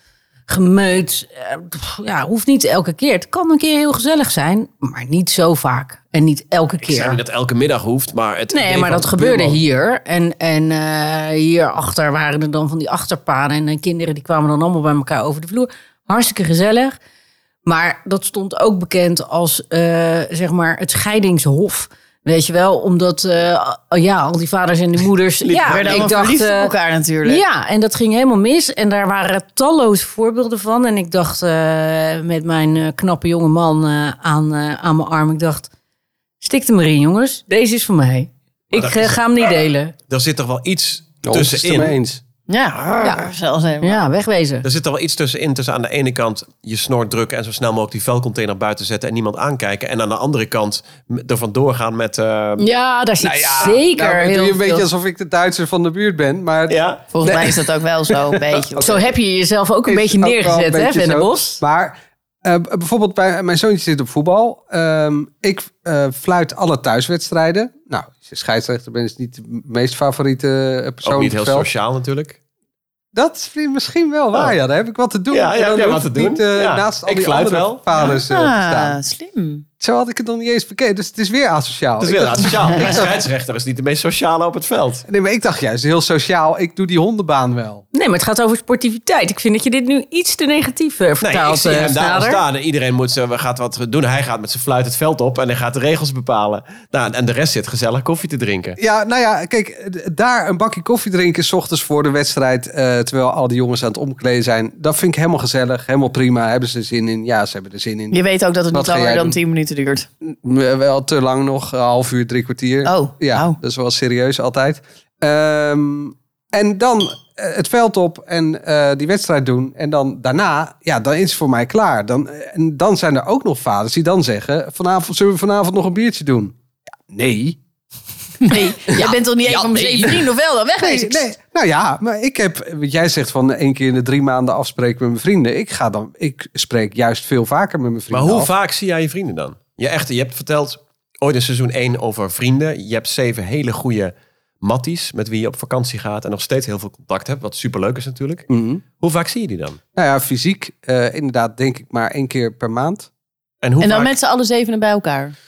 gemeut. eh, pff, Ja, hoeft niet elke keer. Het kan een keer heel gezellig zijn, maar niet zo vaak. En niet elke Ik zeg keer. niet dat elke middag hoeft, maar het idee Nee, maar van dat gebeurde buurman- hier. En, en eh, hierachter waren er dan van die achterpaden. En de kinderen die kwamen dan allemaal bij elkaar over de vloer. Hartstikke gezellig. Maar dat stond ook bekend als eh, zeg maar het scheidingshof. Weet je wel, omdat eh, al- ja, al die vaders en die moeders. ja, werden ik allemaal dacht. verliefd op eh, elkaar natuurlijk. ja, en dat ging helemaal mis. En daar waren talloze voorbeelden van. En ik dacht eh, met mijn eh, knappe jonge man eh, aan, eh, aan mijn arm. Ik dacht, stik er maar in jongens. Deze is voor mij. Ik dat eh, is- ga hem niet delen. Er zit er wel iets Nou, het is het ermee tussenin. eens. Ja, Ja. zelfs helemaal. Ja, wegwezen. Er zit er wel iets tussenin. Tussen aan de ene kant je snor drukken en zo snel mogelijk die vuilcontainer buiten zetten en niemand aankijken. En aan de andere kant m- er vandoor gaan met. eh, Ja, daar zit ja, zeker Nou, ik doe heel je een beetje veel. alsof ik de Duitser van de buurt ben, maar ja. Volgens mij is dat ook wel zo, een beetje. Zo heb je jezelf ook een is beetje ook wel neergezet, een hè, beetje Vennebos? zo. Maar eh, bijvoorbeeld, bij, mijn zoontje zit op voetbal. Ehm, ik eh, fluit alle thuiswedstrijden. Nou, als je scheidsrechter bent, is niet de meest favoriete eh, persoon. Ook niet op heel het veld. sociaal natuurlijk. Dat is vi- misschien wel waar, Oh. ja. Daar heb ik wat te doen. Ja, ja, En dan heb jij hoef wat ik te doen. Niet, eh, Ja. Naast al Ik die fluit andere wel. vaders eh, te Ah, staan. slim. Zo had ik het nog niet eens bekeken. Dus het is weer asociaal. Dat is Ik wel dacht- sociaal. De scheidsrechter is niet de meest sociale op het veld. Nee, maar ik dacht juist, heel sociaal. Ik doe die hondenbaan wel. Nee, maar het gaat over sportiviteit. Ik vind dat je dit nu iets te negatief eh, Nee, ik vertaalt, zie eh, hem daar al vader. staan. En iedereen moet, eh, gaat wat doen. Hij gaat met zijn fluit het veld op en hij gaat de regels bepalen. Nou, en de rest zit gezellig koffie te drinken. Ja, nou ja, kijk, d- daar een bakje koffie drinken... s ochtends voor de wedstrijd, eh, terwijl al die jongens aan het omkleden zijn... dat vind ik helemaal gezellig, helemaal prima. Hebben ze er zin in? Ja, ze hebben er zin in. Je weet ook dat het Wat niet ga langer jij dan doen? 10 minuten duurt. Eh, Wel te lang nog, een half uur, drie kwartier. Oh, Ja, nou. dat is wel serieus altijd. Ehm, en dan eh, het veld op en eh, die wedstrijd doen. En dan daarna, ja, dan is het voor mij klaar. Dan, eh, en dan zijn er ook nog vaders die dan zeggen... Vanavond, zullen we vanavond nog een biertje doen? Ja, nee. Nee, jij bent toch niet één van mijn zeven vrienden, of wel? Dan Nee, wegwezen. nee, nou ja, maar ik heb, wat jij zegt van één keer in de drie maanden afspreken met mijn vrienden. Ik ga dan, ik spreek juist veel vaker met mijn Maar vrienden. hoe af. vaak zie jij je vrienden dan? Je, echt, je hebt verteld ooit in seizoen 1 over vrienden. Je hebt zeven hele goede matties met wie je op vakantie gaat. En nog steeds heel veel contact hebt. Wat superleuk is natuurlijk. Mhm. Hoe vaak zie je die dan? Nou ja, fysiek, eh, inderdaad, denk ik maar één keer per maand. En hoe En dan vaak- met z'n allen zevenen bij elkaar.